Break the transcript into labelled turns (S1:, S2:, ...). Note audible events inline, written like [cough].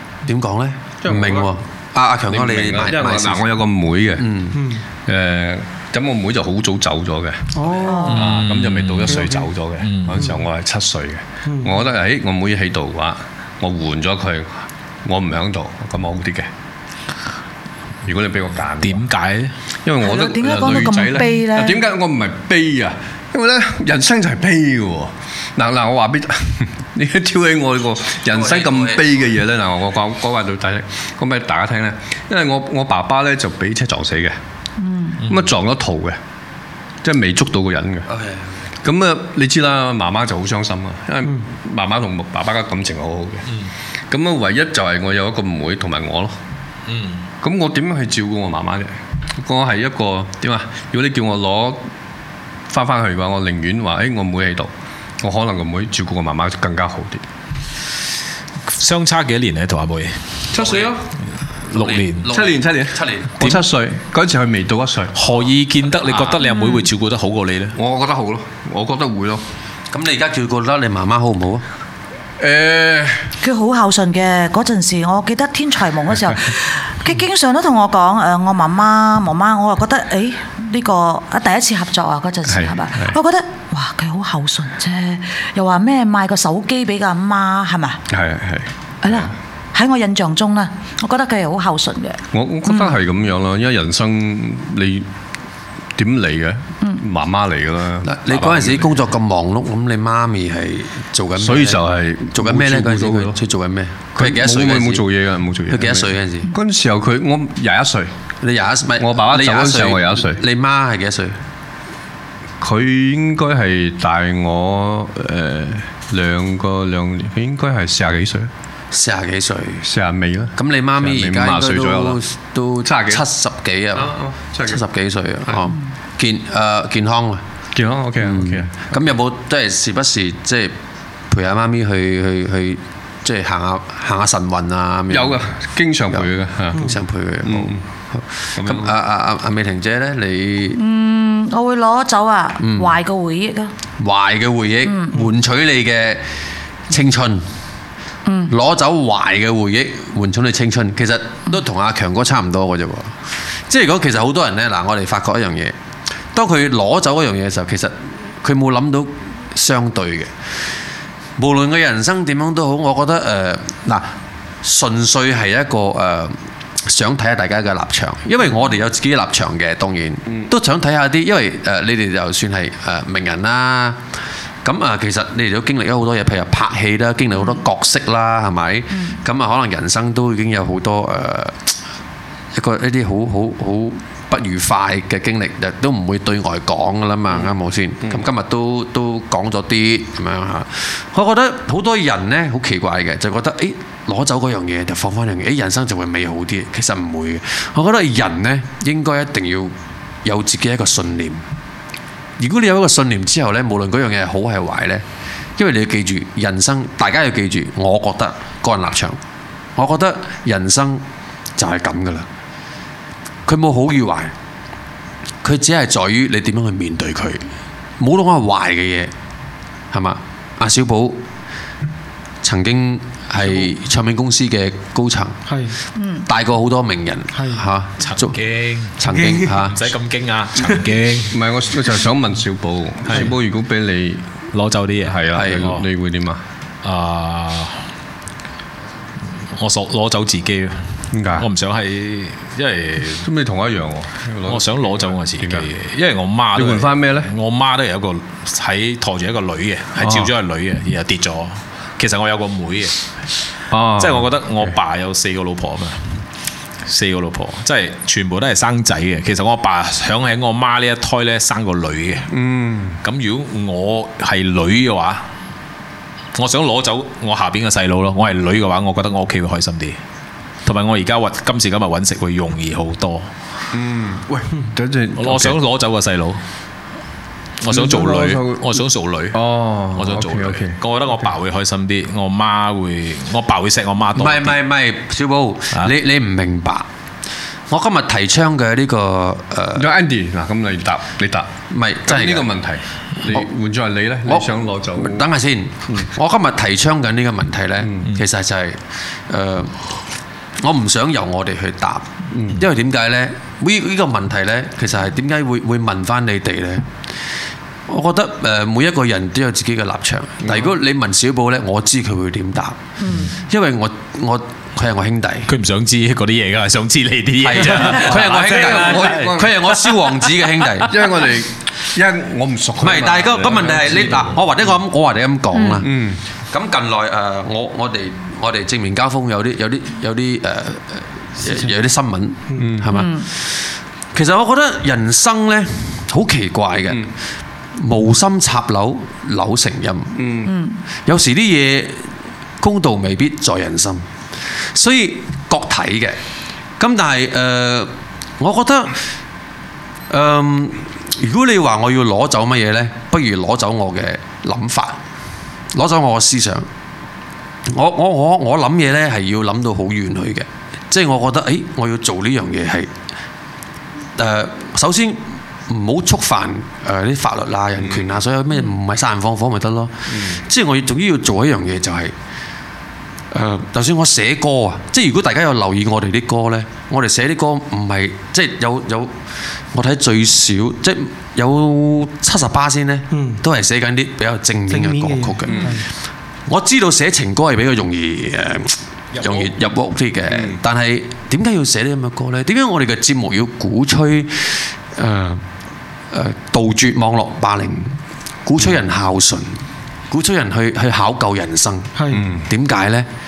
S1: 點講呢？
S2: 即係
S1: 唔
S2: 我覺
S1: 明
S2: 得
S1: 喎。阿阿強
S2: 你
S1: 哥，
S2: 唔
S1: 你
S2: 明啊
S1: 埋
S2: 因為我
S1: 埋
S2: 嗱，
S1: 先
S2: 我。有個妹嘅，
S1: 嗯。
S2: 誒，咁我妹就好早走咗嘅。
S3: 哦，
S2: 啊，
S4: 嗯
S2: 咁就未到一歲走咗嘅。嗰陣時候我係七歲嘅，
S4: 嗯
S2: 我覺得誒我妹喺度嘅話，我換咗佢，我唔喺度，咁好啲嘅。如果你俾我揀，
S5: 點解咧？
S2: 因為我覺
S4: 係咯
S2: 得
S4: 點解講到咁
S2: 女仔呢
S4: 悲呢
S2: 嗱點解我唔係悲啊？因為咧，人生就係悲嘅喎。嗱嗱，我話俾 [laughs] 你挑起我個人生咁悲嘅嘢咧，嗱，我講講話到大家，講俾大家聽咧。因為我我爸爸咧就俾車撞死嘅，
S4: 嗯
S2: 咁啊撞咗圖嘅，即係未捉到個人嘅。
S1: OK。
S2: 咁啊，你知啦，媽媽就好傷心啊，因為媽媽同爸爸嘅感情好好嘅。咁啊，唯一就係我有一個妹同埋我咯。
S5: 嗯，
S2: 咁我點樣去照顧我媽媽啫？我係一個點啊？如果你叫我攞翻翻去嘅話，我寧願話：，誒、我妹喺度，我可能個妹照顧我媽媽更加好啲。
S5: 相差幾多年咧？同阿妹
S2: 七歲咯，
S5: 六年，
S2: 七年，七年，
S1: 七年。
S2: 我七歲嗰陣時，佢未到一歲，
S5: 何以見得？你覺得你阿妹會照顧得好過你咧？
S2: 我覺得好咯，我覺得會咯。
S1: 咁你而家照顧得你媽媽好唔好啊？
S2: 誒、
S4: 佢好孝順嘅嗰陣時，我記得天才夢嗰時候，佢經常都同我講誒、我媽媽媽媽，我又啊覺得誒呢、個啊第一次合作啊嗰陣時
S2: 係
S4: 係嘛
S2: 係，
S4: 我覺得哇佢好孝順啫，又話咩買個手機俾個阿媽係咪？
S2: 係係。
S4: 係啦，喺我印象中啦，我覺得佢係好孝順嘅。
S2: 我我覺得係咁樣咯，因為人生你點嚟嘅？媽媽嚟噶啦
S1: 嗱，，你嗰陣時工作咁忙碌，咁你媽咪係做緊咩呢？
S2: 所以就係
S1: 做緊咩咧？嗰陣時
S2: 冇照顧到
S1: 佢
S2: 咯
S1: 佢做緊咩？佢係幾多歲
S2: 冇
S1: 嗰陣時
S2: 冇做嘢㗎，冇做嘢。
S1: 佢幾多歲嗰陣時？
S2: 嗰陣時候佢我廿一歲，
S1: 你廿一唔係
S2: 我爸爸
S1: 你
S2: 走
S1: 廿一
S2: 嗰陣時
S1: 歲，
S2: 候我廿一歲
S1: 你媽係幾多歲？
S2: 佢應該係大我誒兩個兩年，佢應該係四廿幾歲。
S1: 四廿幾歲，
S2: 四廿尾啦。
S1: 咁你媽咪而家
S2: 五
S1: 應
S2: 十
S1: 該
S2: 歲左右啦
S1: 都都
S2: 七十幾
S1: 七十幾啊
S2: 哦哦，
S1: 七十幾歲啊，哦健誒健康啊，
S2: 健康 OK 啊 OK 啊。
S1: 咁有冇即係時不時即係陪下媽咪去去去即係行下行下晨運啊？咁樣
S2: 有噶，經常陪佢噶，
S1: 經常陪佢。
S2: 嗯，
S1: 咁啊啊啊啊美婷姐咧，你
S4: 嗯，我會攞走啊
S1: 嗯
S4: 壞嘅回憶啊。
S1: 壞嘅回憶換取你嘅青春。
S4: 嗯
S1: 攞走壞嘅回憶，換取你青春，其實都同阿強哥差唔多嘅啫喎。即係如果其實好多人呢，嗱，我哋發覺一樣嘢，當佢攞走嗰樣嘢嘅時候，其實佢冇諗到相對嘅。無論佢人生點樣都好，我覺得誒嗱、純粹係一個誒、呃想睇下大家嘅立場，因為我哋有自己嘅立場嘅，當然、都想睇下啲，因為誒、呃你哋就算係誒、呃名人啦。咁啊，其實你哋都經歷咗好多嘢，譬如拍戲啦，經歷好多角色啦，係咪？咁啊、可能人生都已經有好多誒、呃一個一啲好好好不愉快嘅經歷，亦都唔會對外講噶啦嘛，啱冇先？咁今日都都講咗啲咁樣嚇，我覺得好多人呢，好奇怪嘅，就覺得誒攞走嗰樣嘢就放翻樣嘢，誒人生就會美好啲。其實唔會嘅，我覺得人呢，應該一定要有自己一個信念。如果你有一個信念之後呢，無論嗰樣嘢係好係壞呢，因為你要記住人生，大家要記住，我覺得個人立場，我覺得人生就係咁噶啦。佢冇好與壞，佢只係在於你點樣去面對佢。冇得講係壞嘅嘢，係嘛？阿小寶曾經係唱片公司嘅高層，
S3: 係
S4: 嗯
S1: 大過好多名人
S3: 係
S1: 嚇，曾
S5: 經
S1: 曾經嚇
S5: 唔。使咁驚啊！曾經
S2: [laughs] 唔係我我就係想問小寶，小寶如果俾你
S5: 攞走啲嘢，
S2: 係啦，
S1: 係
S2: 你你會點啊？
S5: 啊！我所攞走自己啊！
S2: 點解？
S5: 我唔想係，因為
S2: 咁你同我一樣喎，
S5: 我想攞走我自己嘅嘢，因為我媽都
S2: 你
S5: 係
S2: 換翻咩咧？
S5: 我媽都係有一個喺托住一個女嘅，係照咗個女嘅，然後跌咗。其實我有個妹嘅，
S2: 哦，
S5: 即係我覺得我爸有四個老婆啊嘛，四個老婆，即係全部都係生仔嘅。其實我阿爸想喺我媽呢一胎咧生個女嘅。
S2: 嗯
S5: 咁如果我係女嘅話，我想攞走我下邊嘅細佬咯。我係女嘅話，我覺得我屋企會開心啲，同埋我而家揾今時今日揾食會容易好多。
S2: 嗯，喂，等陣，
S5: 我我想攞走個細佬，我想做
S2: 你
S5: 女
S2: 想攞走，
S5: 我想做女，
S2: 哦，
S5: 我想做女。我
S2: OK，OK
S5: 覺得我爸會開心啲，我媽會，我爸會錫我媽
S1: 唔
S5: 多
S1: 係
S5: 啲。
S1: 唔係唔係，小寶，你你唔明白。我今日提倡嘅呢個誒，
S2: 有 Andy 嗱，咁你答你答，
S1: 唔係真
S2: 咁
S1: 係
S2: 呢
S1: 嘅
S2: 個問題，你
S1: 我
S2: 換咗係你咧，
S1: 我
S2: 你想攞走？嗯
S1: 等下先，我今日提倡緊呢個問題呢，其實就係、呃我唔想由我哋去答，
S2: 嗯
S1: 因為點解呢？呢、呢個問題呢，其實係點解會會問翻你哋呢？我覺得誒、呃每一個人都有自己嘅立場。
S2: 嗯
S1: 但如果你問小寶呢，我知佢會點答，因為我我佢係我
S2: [laughs]
S1: 兄弟。
S5: 佢唔想知嗰啲嘢㗎，想知你啲
S1: 係
S5: 嘢啫。
S1: 佢係我
S2: [laughs]
S1: 兄弟，我
S2: 我
S1: 佢係我蕭王子嘅兄弟。
S2: 因為我哋，因為我唔熟佢
S1: 唔
S2: 啊嘛。
S1: 係，但係個個問題係你嗱，我或者我咁，我或者咁講啦。
S2: 嗯
S1: 咁近來誒、呃我我哋我哋正面交鋒有啲有啲有啲誒、呃有有啲新聞，
S2: 嗯
S1: 係嘛、其實我覺得人生咧好奇怪嘅，無心插柳柳成蔭。
S2: 嗯
S1: 有時啲嘢公道未必在人心，所以各睇嘅。咁但係誒、呃我覺得誒、嗯如果你話我要攞走乜嘢呢？不如攞走我嘅諗法，攞走我嘅思想。我我我我諗嘢呢係要諗到好遠去嘅，即係我覺得，誒、我要做呢樣嘢係誒，首先唔好觸犯誒啲、法律啊、人權啊，所有咩唔係殺人放火咪得咯。即係我要總之要做一樣嘢就係、誒、就算我寫歌啊，即係如果大家有留意我哋啲歌呢，我哋寫啲歌唔係即係有有，我睇最少即係有七十巴先呢，
S3: 嗯
S1: 都係寫緊啲比較正面嘅歌曲嘅。我知道寫情歌係比較容易誒、容易入屋啲嘅，但係點解要寫啲咁嘅歌呢？點解我哋嘅節目要鼓吹誒誒、呃杜絕網絡霸凌，鼓吹人孝順，鼓吹人去去考究人生？嗯
S3: 係
S1: 點解呢？